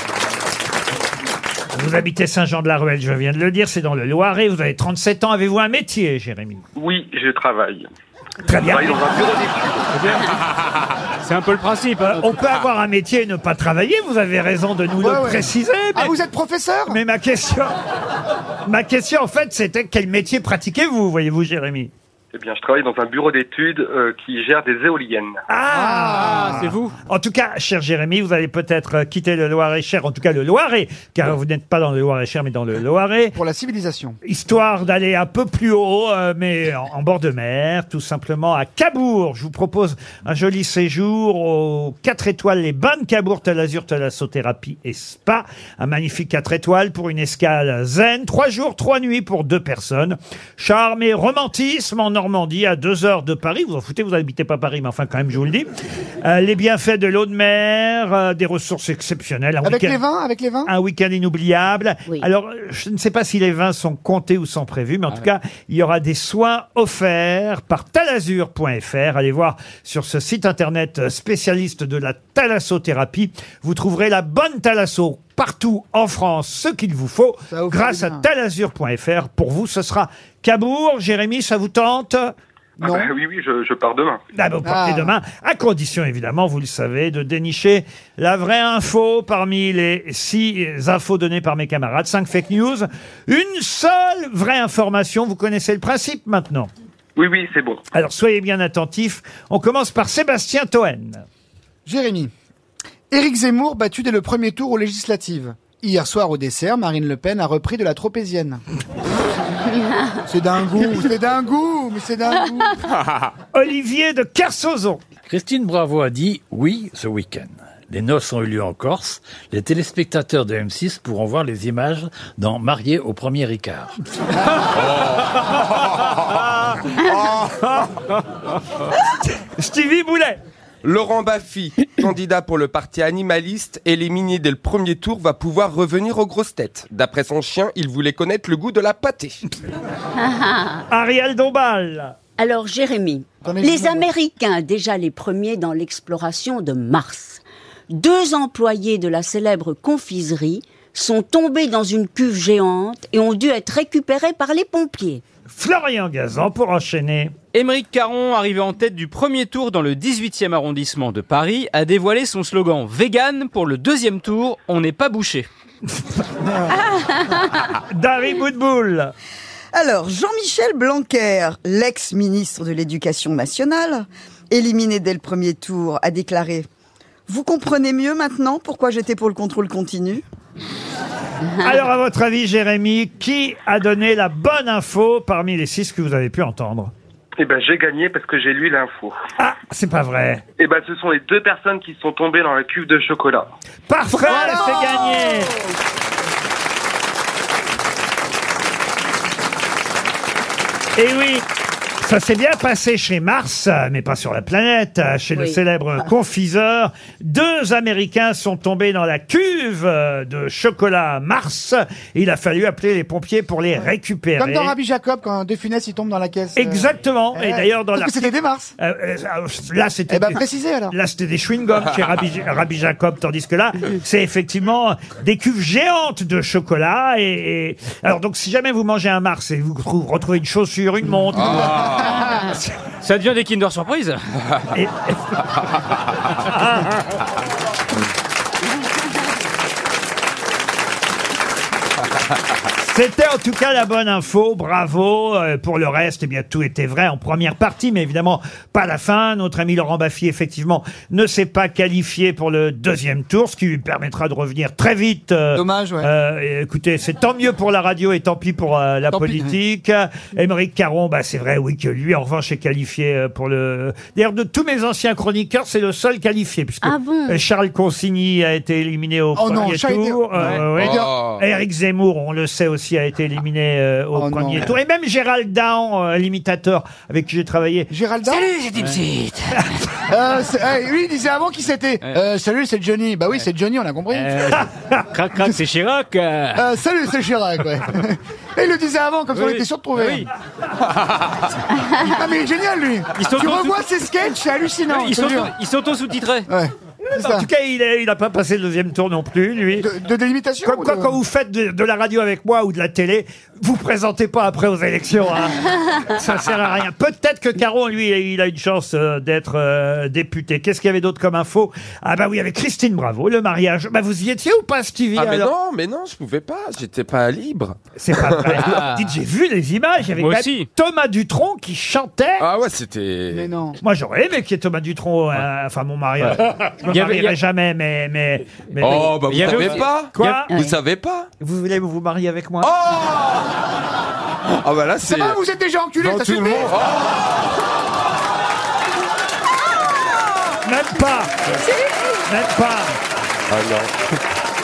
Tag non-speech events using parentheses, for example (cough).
Vous habitez Saint-Jean-de-la-Ruelle, je viens de le dire, c'est dans le Loiret. Vous avez 37 ans, avez-vous un métier, Jérémy Oui, je travaille. Très Je bien. travaille dans un bureau d'études. C'est un peu le principe. hein. Euh, on peut avoir un métier et ne pas travailler, vous avez raison de nous Ouais, le ouais. préciser. Mais, Ah, vous êtes professeur mais ma question, ma question en fait, c'était quel métier pratiquez-vous, voyez-vous, Jérémy Eh bien, je travaille dans un bureau d'études euh, qui gère des éoliennes. Ah, Ah, c'est vous En tout cas, cher Jérémy, vous allez peut-être euh, quitter le Loir-et-Cher, en tout cas le Loiret, car vous n'êtes pas dans le Loir-et-Cher, mais dans le Loiret, Pour la civilisation. histoire d'aller un peu plus haut, euh, mais en, en bord de mer, tout simplement à Cabourg. Je vous propose un joli séjour aux 4 étoiles, les bains de Cabourg, Talazur, Thalassothérapie et Spa. Un magnifique 4 étoiles pour une escale zen. 3 jours, 3 nuits pour deux personnes. Charme et romantisme en Normandie, à 2 heures de Paris. Vous en foutez, vous habitez pas Paris, mais enfin quand même, je vous le dis. Euh, les bienfaits de l'eau de mer, euh, des ressources exceptionnelles. un Avec week-end- les vins Avec les vins un week-end inoubliable. Oui. Alors, je ne sais pas si les vins sont comptés ou sont prévus, mais Ah en tout cas, il y aura des soins offerts par talazur.fr. Allez voir sur ce site internet spécialiste de la thalassothérapie. Vous trouverez la bonne thalasso partout en France, ce qu'il vous faut, Ça vous fait grâce du à bien. talazur.fr. Pour vous, ce sera Cabourg. Jérémy, ça vous tente Ah Non. bah oui, oui, je, je pars demain. ah, bah, vous partez Ah. demain, à condition évidemment, vous le savez, de dénicher la vraie info parmi les six infos données par mes camarades, cinq fake news, une seule vraie information, vous connaissez le principe maintenant. Oui, oui, c'est bon. Alors soyez bien attentifs, on commence par Sébastien Toen. Jérémy. Éric Zemmour battu dès le premier tour aux législatives. Hier soir au dessert, Marine Le Pen a repris de la tropézienne. c'est d'un goût, c'est d'un goût, mais c'est d'un goût. Olivier de Kersozon. Christine Bravo a dit oui ce week-end. Les noces ont eu lieu en Corse. Les téléspectateurs de M6 pourront voir les images dans Marié au premier Ricard. Stevie Boulet. Laurent Baffy, (coughs) candidat pour le parti animaliste, éliminé dès le premier tour, va pouvoir revenir aux grosses têtes. D'après son chien, il voulait connaître le goût de la pâtée. Ariel Dombal. Alors Jérémy, Attendez, je les vous- Américains, déjà les premiers dans l'exploration de Mars, deux employés de la célèbre confiserie sont tombés dans une cuve géante et ont dû être récupérés par les pompiers. Florian Gazan pour enchaîner. Émeric Caron, arrivé en tête du premier tour dans le 18e arrondissement de Paris, a dévoilé son slogan Vegan pour le deuxième tour, on n'est pas bouché. Dari Boudboul. Alors, Jean-Michel Blanquer, l'ex-ministre de l'Éducation nationale, éliminé dès le premier tour, a déclaré Vous comprenez mieux maintenant pourquoi j'étais pour le contrôle continu Alors à votre avis, Jérémy, qui a donné la bonne info parmi les six que vous avez pu entendre (laughs) Eh ben, j'ai gagné parce que j'ai lu l'info. Ah, c'est pas vrai. Eh ben, ce sont les deux personnes qui sont tombées dans la cuve de chocolat. Parfait, c'est gagné. Et oui. Ça s'est bien passé chez Mars, euh, mais pas sur la planète, euh, chez le Oui. célèbre confiseur. Deux Américains sont tombés dans la cuve euh, de chocolat Mars. Il a fallu appeler les pompiers pour les récupérer. Comme dans Rabbi Jacob, quand De Funès, il tombe dans la caisse. euh, Exactement. Et ouais. d'ailleurs, dans Parce la... que c'était des Mars. Euh, euh, là, c'était... Eh ben, précisez alors. Là, c'était des chewing-gums chez Rabbi, Rabbi Jacob, tandis que là, c'est effectivement des cuves géantes de chocolat. Et, et- alors, donc, si jamais vous mangez un Mars et vous trou- retrouvez une chaussure, une montre, Ça devient des Kinder Surprise et- C'était en tout cas la bonne info, bravo. Euh, pour le reste, eh bien tout était vrai en première partie, mais évidemment pas la fin. Notre ami Laurent Baffy, effectivement, ne s'est pas qualifié pour le deuxième tour, ce qui lui permettra de revenir très vite. euh, Dommage, ouais. euh, et écoutez, c'est tant mieux pour la radio et tant pis pour euh, la Tant pis, politique. Émeric Caron, bah c'est vrai, oui que lui en revanche est qualifié euh, pour le. D'ailleurs, de tous mes anciens chroniqueurs, c'est le seul qualifié puisque Ah bon euh, Charles Consigny a été éliminé au Oh non, premier Charles était- tour. Euh, ouais. Oh. Eric Zemmour on le sait aussi, a été éliminé euh, au Ah, Oh non. premier tour. Et même Gérald Daon, euh, l'imitateur avec qui j'ai travaillé. Gérald Darmon Euh, c'est- ah, lui, il disait avant qui c'était. Euh, salut, c'est Johnny. Bah oui, c'est Johnny, on a compris. Euh. Crac, crac, c'est Chirac. euh. Euh, salut, c'est Chirac, (laughs) ouais. Et il le disait avant, comme ça on Oui. était sûr de trouver. Oui. Ah, mais il est génial, lui. Ils sont tu tous- revois ses sketchs, Ah c'est hallucinant. Ils je te sont- jure. ils s'auto-sous-titraient. Ouais. C'est En ça. tout cas, il n'a il a pas passé le deuxième tour non plus, lui. De, de délimitation Comme ou quoi, de- quand vous faites de, de la radio avec moi ou de la télé, vous présentez pas après aux élections. (laughs) hein. Ça sert à rien. Peut-être que Caron, lui, il a une chance euh, d'être euh, député. Qu'est-ce qu'il y avait d'autre comme info Ah bah oui, avec Christine Bravo, le mariage. Bah vous y étiez ou pas, Stevie Ah mais alors non, mais non, je pouvais pas, j'étais pas libre. C'est pas vrai. (laughs) Dites, j'ai vu les images. Il y avait Moi même aussi. Thomas Dutronc qui chantait. Ah ouais, c'était... Mais non. Moi, j'aurais aimé qu'il y ait Thomas Dutronc, euh, enfin mon mariage. Je me Il y avait- marierai il y a- jamais, mais... mais, mais Oh, bah vous Il y avait savez aussi- pas Quoi Vous savez pas Vous voulez vous marier avec moi Oh Ah bah là, c'est... Ça va, vous êtes déjà enculé, Dans ça tout suffit. le monde. Même pas Même pas Ah non. (laughs)